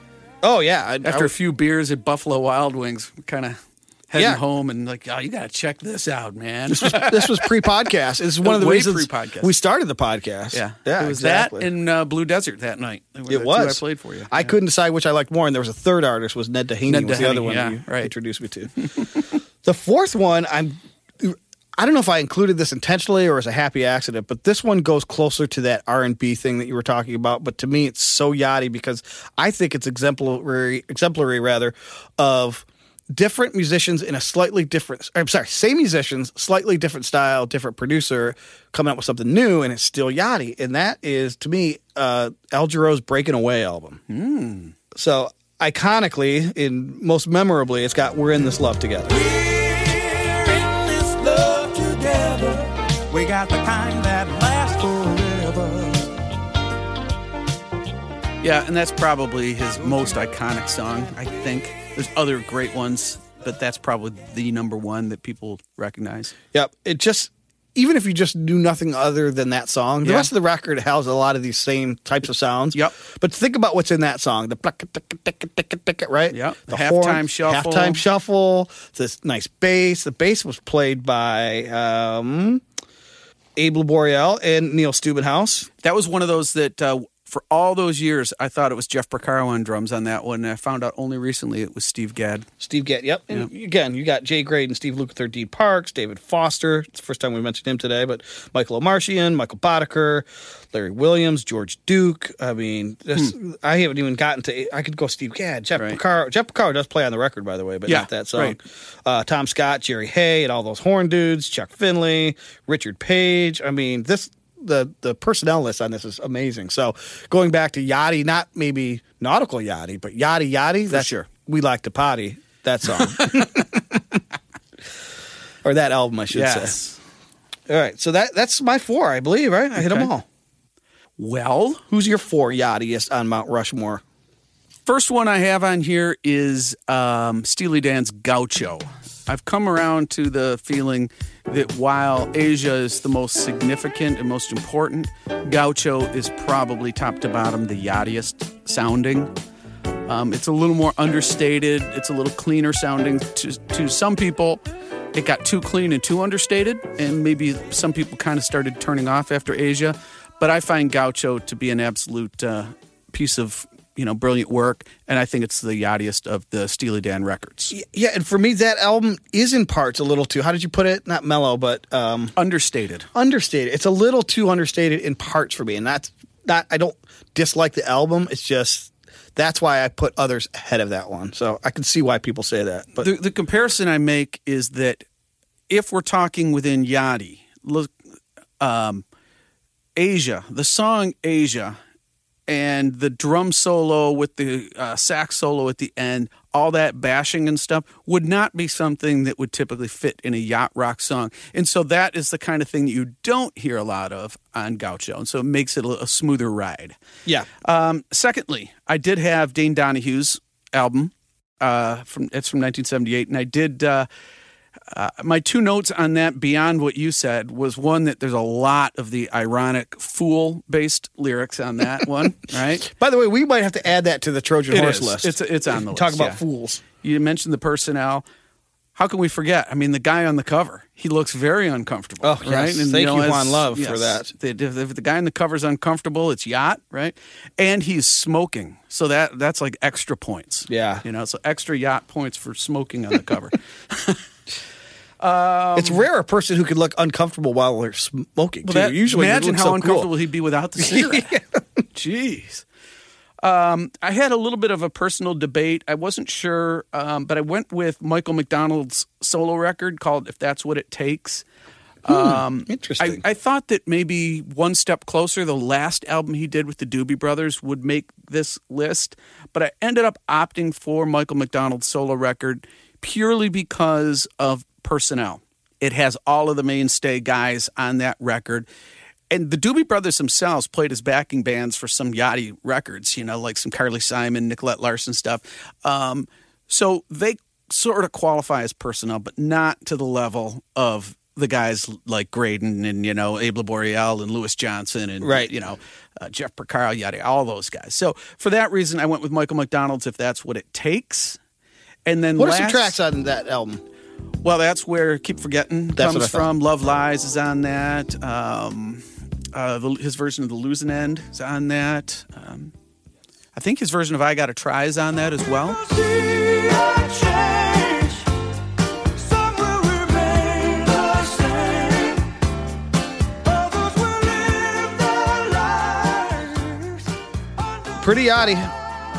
Oh yeah, I, After I- a few beers at Buffalo Wild Wings, kind of heading Yeah. home and like, oh, you gotta check this out, man. this was pre-podcast. It's one of the Way reasons pre-podcast. we started the podcast. Yeah, yeah, It was exactly. that and uh, Blue Desert that night. They were the It two was. I played for you. I couldn't decide which I liked more, and there was a third artist was Ned Dehaney. Ned was the Dehaney, other one yeah, you right. introduced me to. the fourth one, I'm I don't know if I included this intentionally or as a happy accident, but this one goes closer to that R and B thing that you were talking about. But to me, it's so yachty because I think it's exemplary, exemplary rather, of different musicians in a slightly different. I'm sorry, same musicians, slightly different style, different producer, coming up with something new, and it's still yachty. And that is to me, uh, Al Jarreau's "Breaking Away" album. So iconically, and most memorably, it's got "We're in This Love Together." We're in this love together. We got the kind that lasts forever. Yeah, and that's probably his most iconic song, I think. There's other great ones, but that's probably the number one that people recognize. Yep. It just even if you just do nothing other than that song, the Yeah. rest of the record has a lot of these same types of sounds. Yep. But think about what's in that song: the pluck, tick, tick, tick, tick, right? Yep. The Halftime horn, shuffle. halftime shuffle. This nice bass. The bass was played by um, Abel Boreal and Neil Steubenhouse. That was one of those that uh, for all those years I thought it was Jeff Porcaro on drums on that one. and I found out only recently it was Steve Gadd. Steve Gadd. Yep. And again, you got Jay Grade and Steve Lukather, D. Parks, David Foster. It's the first time we mentioned him today, but Michael Omarcian, Michael Boddicker, Larry Williams, George Duke. I mean, this, I haven't even gotten to. I could go Steve Gadd, Jeff Hmm. Right. Porcaro. Jeff Porcaro does play on the record, by the way, but Yeah, not that song. right. Uh, Tom Scott, Jerry Hay, and all those horn dudes. Chuck Finley, Richard Page. I mean, this. The, the personnel list on this is amazing. So going back to yachty, not maybe nautical yachty, but yachty yachty. that's sure. we like to potty. That song. or that album, I should say. All right. So that that's my four, I believe, right? I hit them Okay. all. Well, Who's your four yachtiest on Mount Rushmore? First one I have on here is um, Steely Dan's Gaucho. I've come around to the feeling that while Asia is the most significant and most important, Gaucho is probably top to bottom the yachtiest sounding. Um, it's a little more understated, it's a little cleaner sounding to, to some people. It got too clean and too understated, and maybe some people kind of started turning off after Asia. But I find Gaucho to be an absolute uh, piece of you know brilliant work, and I think it's the yachtiest of the Steely Dan records. Yeah, and for me, that album is in parts a little too. How did you put it? Not mellow, but um, Understated. understated. It's a little too understated in parts for me, and that's not. I don't dislike the album. It's just that's why I put others ahead of that one. So I can see why people say that. But the, the comparison I make is that if we're talking within Yachty, look, um, Asia, the song Asia, and the drum solo with the uh, sax solo at the end, all that bashing and stuff would not be something that would typically fit in a yacht rock song. And so that is the kind of thing that you don't hear a lot of on Gaucho. And so it makes it a, a smoother ride. yeah, Um, secondly, I did have Dane Donahue's album. Uh, from it's from 1978, and I did uh, uh, my two notes on that. Beyond what you said was one that there's a lot of the ironic fool-based lyrics on that one, right? By the way, we might have to add that to the Trojan It horse is. list. It's- it's on the Talk list, about yeah. fools. You mentioned the personnel. How can we forget? I mean, the guy on the cover, he looks very uncomfortable. Oh, yes. right? Thank you, as- Juan Love, for that. the- If, if the guy on the cover's uncomfortable, it's yacht, right? And he's smoking, so that that's like extra points. Yeah. you know, so extra yacht points for smoking on the cover. Um, it's rare a person who could look uncomfortable while they're smoking. too. that- Usually, they imagine look how so cool. uncomfortable he'd be without the cigarette. Jeez. Um, I had a little bit of a personal debate. I wasn't sure, um, but I went with Michael McDonald's solo record called "If That's What It Takes." I, Interesting. I thought that maybe one step closer, the last album he did with the Doobie Brothers would make this list, but I ended up opting for Michael McDonald's solo record purely because of personnel. It has all of the mainstay guys on that record. And the Doobie Brothers themselves played as backing bands for some Yachty records, you know, like some Carly Simon, Nicolette Larson stuff. Um, so they sort of qualify as personnel, but not to the level of the guys like Graydon and you know Abel Boreal and Lewis Johnson and Right. you know uh, Jeff Porcaro, yada, all those guys. So for that reason, I went with Michael McDonald's if that's what it takes. And then what are last, some tracks on that album? Well, that's where keep forgetting That's what I comes thought. from. Love Lies is on that. Um, uh, the, his version of the Losing End is on that. Um, I think his version of I Gotta Try is on that as well. See a change. Some will remain the same. Pretty yachty.